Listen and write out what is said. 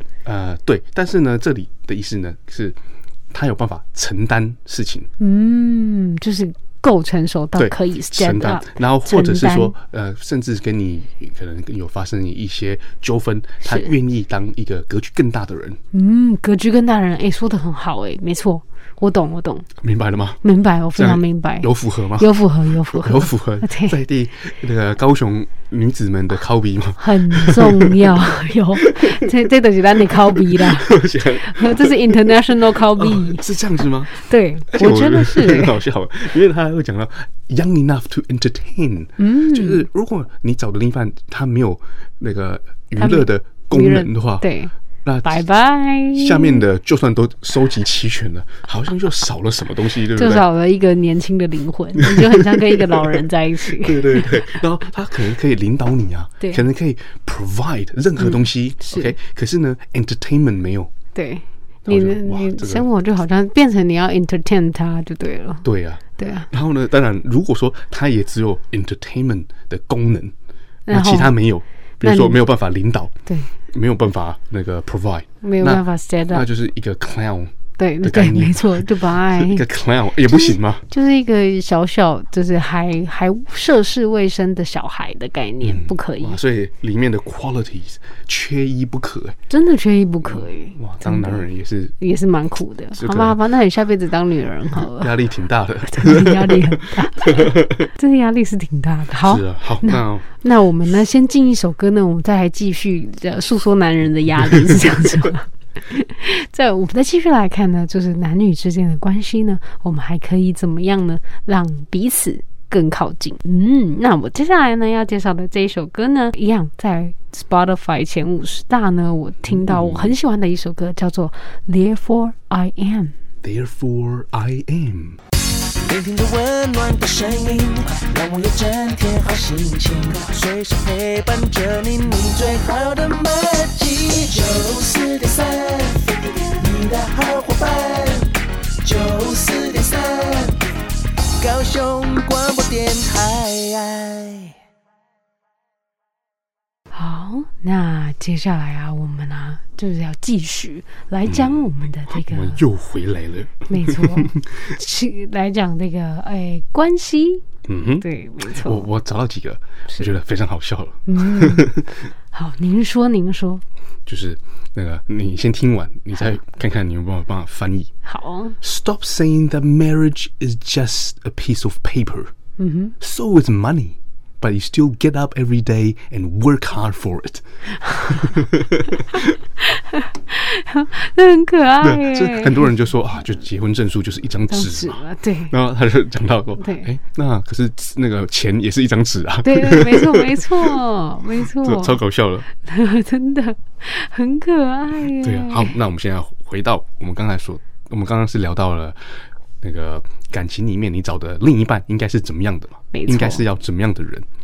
呃，对。但是呢，这里的意思呢是，他有办法承担事情，嗯，就是够成熟到对，呃可以承 stand 担 up，，然后或者是承担说，呃，甚至跟你可能有发生一些纠纷，他愿意当一个格局更大的人，嗯，格局更大的人，哎、说的很好、哎，没错，我懂，我懂，明白了吗？明白，我非这常样明白，有符合吗？有符合，有符 合，有符合 对在地那个高雄女子们的 copy 吗？ 很重要，有，这这都是咱的 copy 啦， 我想哦这是 international copy，是这样子 吗？对而，且我觉得是、很好笑，因为他会讲到 young enough to entertain，嗯，就是如果你找的另一半他没有那个娱乐的功能的话，对，那拜拜，下面的就算都收集齐全了，好像又少了什么东西，对不就对？少了一个年轻的灵 魂，你就很像跟一个老人在一起，对对对，然后他可能可以领导你啊，对嗯可能可以 provide 任何东西、是 o k 可是呢，entertainment 没有，对。然你后的就哇你这个生活就好像变成你要 entertain 他就对了，对啊，对啊，然后呢，当然，如果说它也只有 entertainment 的功能，那然后其他没有，比如那说你没有办法领导，对，没有办法那个 provide，没有那办法 stand 那 up，就是一个 clown，对的概对，念没错，就把 爱一个 clown 也不行吗？就是一个小小，就是还还涉世未深的小孩的概念，不可以，嗯哇，啊所以里面的 qualities 缺一不可，哎真的缺一不可以，哇，当男人也是也是蛮苦的。这个好吧，好吧，那你下辈子当女人好 了，压力挺大的。真的压力很大，真的压力是挺大的。好是，啊，好，那那我们呢，先进一首歌呢，我们再来继续呃诉说男人的压力是这样子吗？再我们再继续来看呢，就是男女之间的关系呢，我们还可以怎么样呢，让彼此更靠近。嗯，那我接下来呢要介绍的这一首歌呢，一样在 Spotify 前五十大呢，我听到我很喜欢的一首歌叫做《Therefore I Am》。 Therefore I am。聆听着温暖的声音，让我有整天好心情，随时陪伴着你，你最好的默契。九四点三，你的好伙伴。九四点三，高雄广播电台。好，那接下来啊，我们啊就是要继续来讲我们的这我个，们又回来了。 没错，是来讲这个哎关系，嗯哼，对，没我错。我找到几个，我觉得非常好笑了。好，您说，您说，就是那个，你先听完，你再看看你有没有办法翻译。好， Stop saying that marriage is just a piece of paper. So is money, but you still get up every day and work hard for it. 这很可爱对，所以很耶，多人就说啊，就结婚证书就是一张纸哎纸嘛。啊，对， 然后他就讲到说，对哎，那可是那个钱也是一张纸啊，对对，没错，没错，没 这超错，搞笑的。 真的很可爱耶，对啊，好，那我们现在回到我们刚才说，我们刚刚是聊到了那个感情里面，你找的另一半应该是怎么样的嘛？没错应该是要怎么样的人？